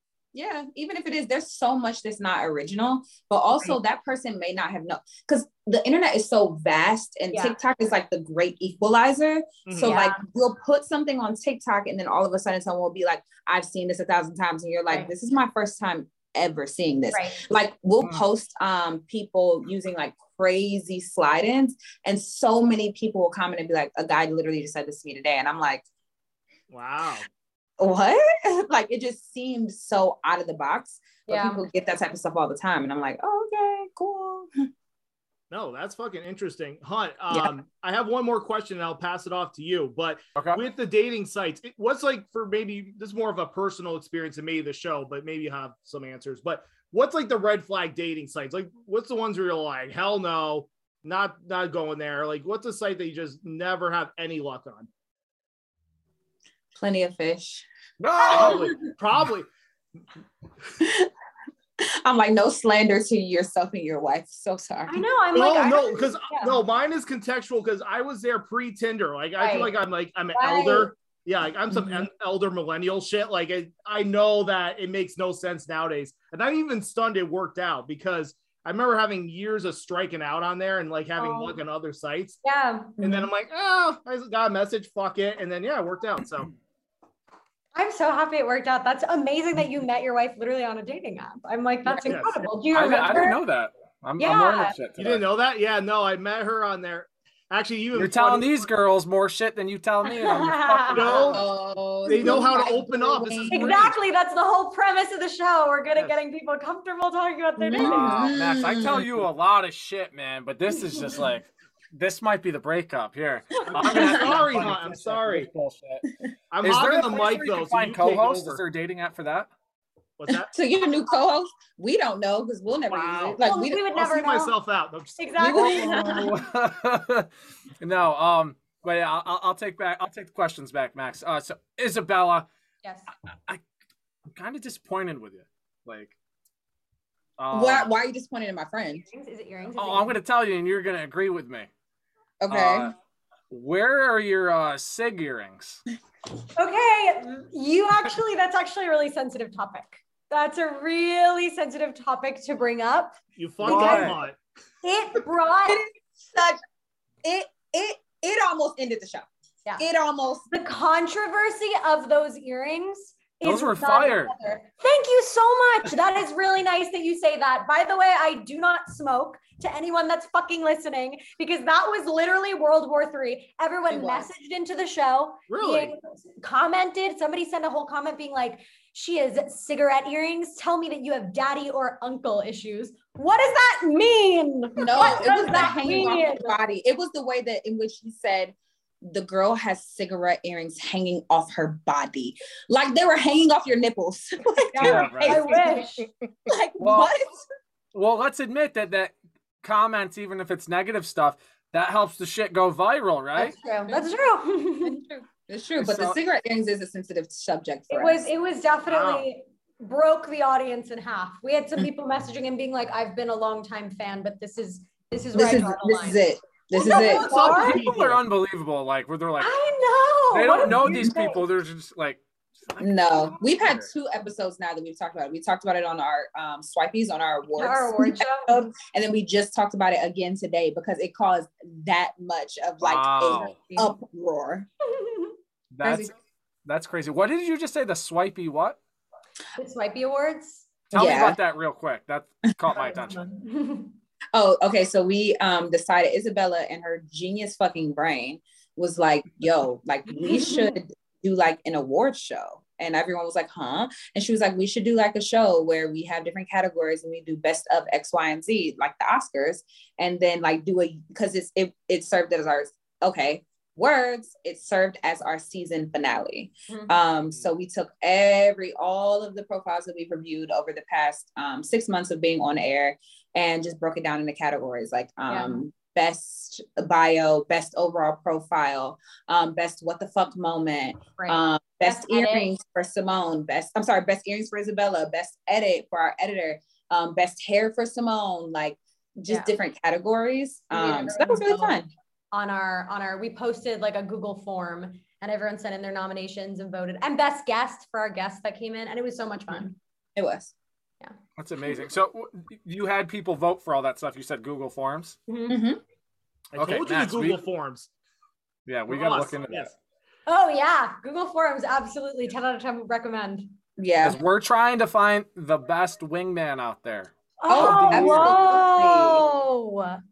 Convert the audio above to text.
Yeah, even if it is, there's so much that's not original, but also that person may not have known because the internet is so vast and Yeah. TikTok is like the great equalizer. Mhm. So, Yeah. like, we'll put something on TikTok and then all of a sudden someone will be like, I've seen this a thousand times. And you're like, Right. this is my first time ever seeing this. Right. Like, we'll Mm. post um people using like crazy slide ins, and so many people will comment and be like, a guy literally just said this to me today. And I'm like, Wow. what? like it just seemed so out of the box. But Yeah. people get that type of stuff all the time. And I'm like, oh, okay, cool. No, that's fucking interesting. Hunt, um, Yeah. I have one more question and I'll pass it off to you. But Okay. with the dating sites, it, what's like for maybe this is more of a personal experience than maybe the show, but maybe you have some answers. But what's like the red flag dating sites? Like, what's the ones where you're like, hell no, not not going there? Like, what's a site that you just never have any luck on? Plenty of fish. No. Probably, probably. I'm like, no slander to yourself and your wife. So sorry. I know. I'm No, like, I no, don't- because yeah. no, mine is contextual because I was there pre Tinder. Like I feel Right. like I'm like I'm an Right. Mm-hmm. elder. Yeah, like I'm some Mhm. en- elder millennial shit. Like I, I know that it makes no sense nowadays, and I'm even stunned it worked out because I remember having years of striking out on there and like having Oh. Mm-hmm. luck on other sites, yeah. and then I'm like, oh, I just got a message, fuck it, and then yeah, it worked out. So I'm so happy it worked out. That's amazing that you met your wife literally on a dating app. I'm like, that's Yes. incredible. Do you I, remember? I didn't know that. I'm, I'm learning Yeah. shit you today. didn't know that? Yeah, no, I met her on there. Actually, you You're and telling funny- these girls more shit than you tell me. and I'm your fucking No. girl. Oh, They know how to my open up. This is brain. great. Exactly. That's the whole premise of the show. We're good Yes. at getting people comfortable talking about their Mhm. dating. Wow, Max, I tell you a lot of shit, man, but this is just like, this might be the breakup here. I'm gonna have to have sorry, fun Hunt, with I'm this sorry. bullshit. I'm is there hogging a the place where mic you can though. so you find take co-hosts? over. Is there a dating app for that? What's that? So your new co-host, we don't know because we'll never Wow. use it. Like Well, we, we would I'll never see know. myself out. I'm just- Exactly. no, um, but yeah, I'll- I'll, I'll take back. I'll take the questions back, Max. Uh, so Isabella, yes. I'm kind of disappointed with you. Like, Oh. um, why, why are you disappointed in my friend? Earrings? Is it earrings? Is it Oh, I'm earrings? gonna tell you, and you're gonna agree with me. Okay. Uh, where are your uh, sig earrings? Okay, you actually, that's actually a really sensitive topic. That's a really sensitive topic to bring up. You fucked up Why? on it. It brought Such it it it almost ended the show. Yeah. It almost the controversy of those earrings. is Those were not fire. another. Thank you so much. That is really nice that you say that. By the way, I do not smoke to anyone that's fucking listening because that was literally World War Three. It Everyone was. messaged into the show. Really? being commented. Somebody sent a whole comment being like, she has cigarette earrings. Tell me that you have daddy or uncle issues. What does that mean? No, What it does was the that hanging off mean? her body. It was the way that in which he said the girl has cigarette earrings hanging off her body. Like they were hanging off your nipples. like, Yeah, I right. wish. like, Well- what? Well, let's admit that that comments, even if it's negative stuff, that helps the shit go viral, right? That's true. That's true. It's true, but the So- cigarette earrings is a sensitive subject for it was us. it was definitely broke the audience in half. We had some people messaging and being like, I've been a long time fan, but this is this is this right is on the this line. is it. This is Well, it. no, What's up with People are unbelievable. Like where they're like, I know. they What don't a know weird these thing. people. They're just like, No, we've had Sure. two episodes now that we've talked about it. We talked about it on our um, swipies on our awards, Our award show. and then we just talked about it again today because it caused that much of like wow, a uproar. that's that's crazy. What did you just say? The swipey what? this might be awards. Tell me Yeah. about that real quick. That caught my attention. Oh, okay. So we um decided Isabella and her genius fucking brain was like, yo, like we should do like an award show. And everyone was like, huh? And she was like, we should do like a show where we have different categories and we do best of X, Y, and Z, like the Oscars. And then like do a because it's it it served as our okay words, it served as our season finale. Mhm. Um, so we took every all of the profiles that we've reviewed over the past um, six months of being on air and just broke it down into categories like Yeah. um best bio, best overall profile, um, best what the fuck moment, Right. um, best, Best edit. earrings for Simone, best I'm sorry, best earrings for Isabella, best edit for our editor, um, best hair for Simone, like just Yeah. different categories. We made Um, so that was really everyone fun. on our on our we posted like a Google form and everyone sent in their nominations and voted and best guest for our guests that came in and it was so much fun. It was. That's amazing. So w- you had people vote for all that stuff. You said Google Forms. Mm-hmm. I Okay, told you Max, the we- Google Forms. Yeah, we got to look Awesome, into that. yes. Oh yeah, Google Forms absolutely 10 out of 10 would recommend. Yeah. Because we're trying to find the best wingman out there. Oh, absolutely. Oh, whoa.